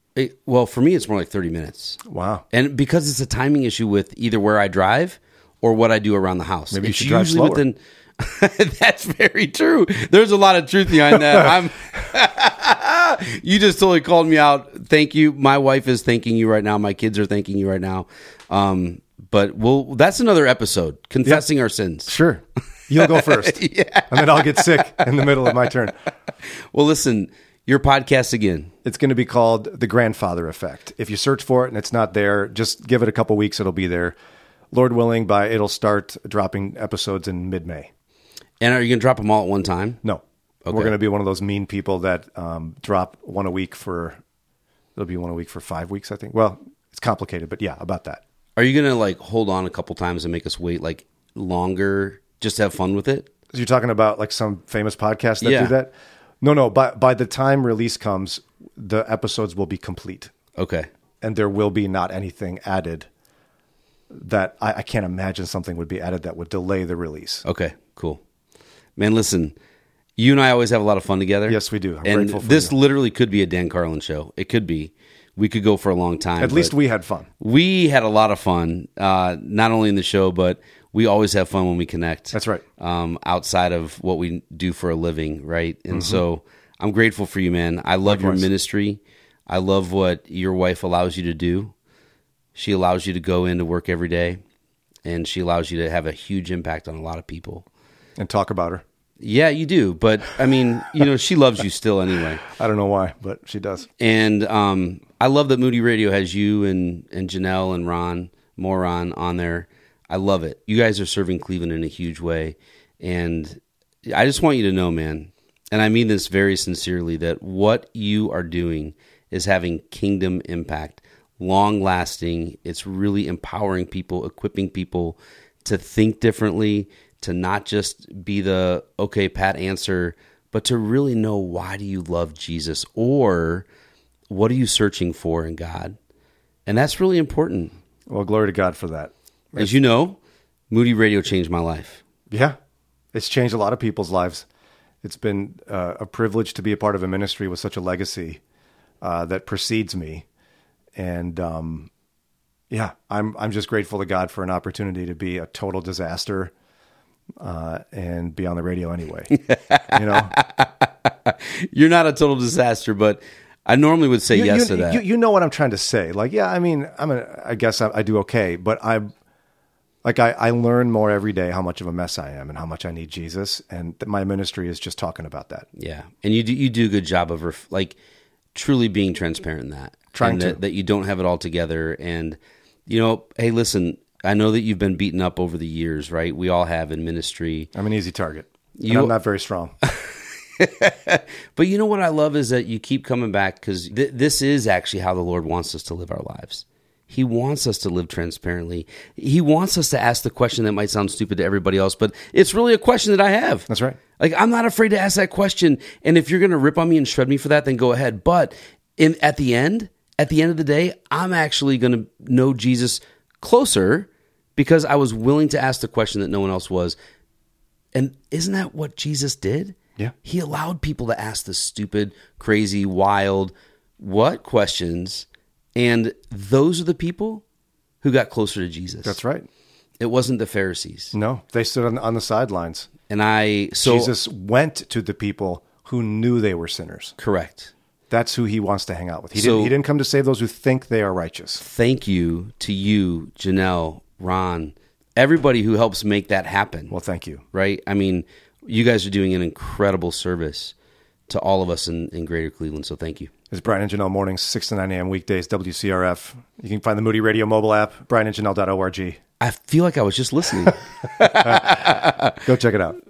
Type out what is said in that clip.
It- well, for me, it's more like 30 minutes. Wow. And because it's a timing issue with either where I drive or what I do around the house. Maybe you it's should drive slower. within. That's very true. There's a lot of truth behind that. I'm. you just totally called me out. Thank you. My wife is thanking you right now. My kids are thanking you right now. Um, but we'll. That's another episode. Confessing our sins. Sure. You'll go first. Yeah. And then I'll get sick in the middle of my turn. Well, listen. Your podcast again. It's going to be called The Grandfather Effect. If you search for it and it's not there, just give it a couple weeks, it'll be there. Lord willing, by it'll start dropping episodes in mid May. And are you going to drop them all at one time? No. Okay. We're going to be one of those mean people that um, drop one a week for, it'll be one a week for five weeks, I think. Well, it's complicated, but yeah, about that. Are you going to like hold on a couple times and make us wait like longer just to have fun with it? You're talking about like some famous podcast that Yeah. do that? No, no. By by the time release comes, the episodes will be complete, Okay. and there will be not anything added. That I, I can't imagine something would be added that would delay the release. Okay. Cool. Man, listen. You and I always have a lot of fun together. Yes, we do. I'm and grateful for this you. literally could be a Dan Carlin show. It could be. we could go for a long time. At least we had fun. we had a lot of fun, uh, not only in the show, but we always have fun when we connect. That's right. Um, outside of what we do for a living, right? And Mm-hmm. so I'm grateful for you, man. I love your ministry. I love what your wife allows you to do. She allows you to go into work every day, and she allows you to have a huge impact on a lot of people. And talk about her. Yeah, you do. But I mean, you know, she loves you still anyway. I don't know why, but she does. And um, I love that Moody Radio has you and, and Janelle and Ron Moron on there. I love it. You guys are serving Cleveland in a huge way. And I just want you to know, man, and I mean this very sincerely, that what you are doing is having kingdom impact, long lasting. It's really empowering people, equipping people to think differently, to not just be the okay, Pat answer, but to really know why do you love Jesus or what are you searching for in God? And that's really important. Well, glory to God for that. As you know, Moody Radio changed my life. Yeah, it's changed a lot of people's lives. It's been uh, a privilege to be a part of a ministry with such a legacy uh, that precedes me, and um, yeah, I'm I'm just grateful to God for an opportunity to be a total disaster uh, and be on the radio anyway. you know, You're not a total disaster, but I normally would say you, yes you, to that. You, you know what I'm trying to say? Like, yeah, I mean, I'm a, I guess I, I do okay, but I'm like I, I learn more every day how much of a mess I am and how much I need Jesus, and my ministry is just talking about that. Yeah, and you do you do a good job of ref- like truly being transparent in that, Trying to. that, that you don't have it all together. And you know, hey, listen, I know that you've been beaten up over the years, right? We all have in ministry. I'm an easy target. You- I'm not very strong. But you know what I love is that you keep coming back because th- this is actually how the Lord wants us to live our lives. He wants us to live transparently. He wants us to ask the question that might sound stupid to everybody else, but it's really a question that I have. That's right. Like I'm not afraid to ask that question, and if you're going to rip on me and shred me for that, then go ahead. But in, at the end, at the end of the day, I'm actually going to know Jesus closer because I was willing to ask the question that no one else was. And isn't that what Jesus did? Yeah. He allowed people to ask the stupid, crazy, wild, what questions, and those are the people who got closer to Jesus. That's right. It wasn't the Pharisees. No, they stood on, on the sidelines. And I so Jesus went to the people who knew they were sinners. correct. That's who he wants to hang out with. He, So- didn't, he didn't come to save those who think they are righteous. Thank you to you, Janelle, Ron, everybody who helps make that happen. Well, thank you. right? I mean, you guys are doing an incredible service to all of us in, in Greater Cleveland. So thank you. It's Brian and Janelle mornings, 6 to 9 a.m. weekdays, WCRF. You can find the Moody Radio mobile app, brianandjanelle.org. I feel like I was just listening. Go check it out.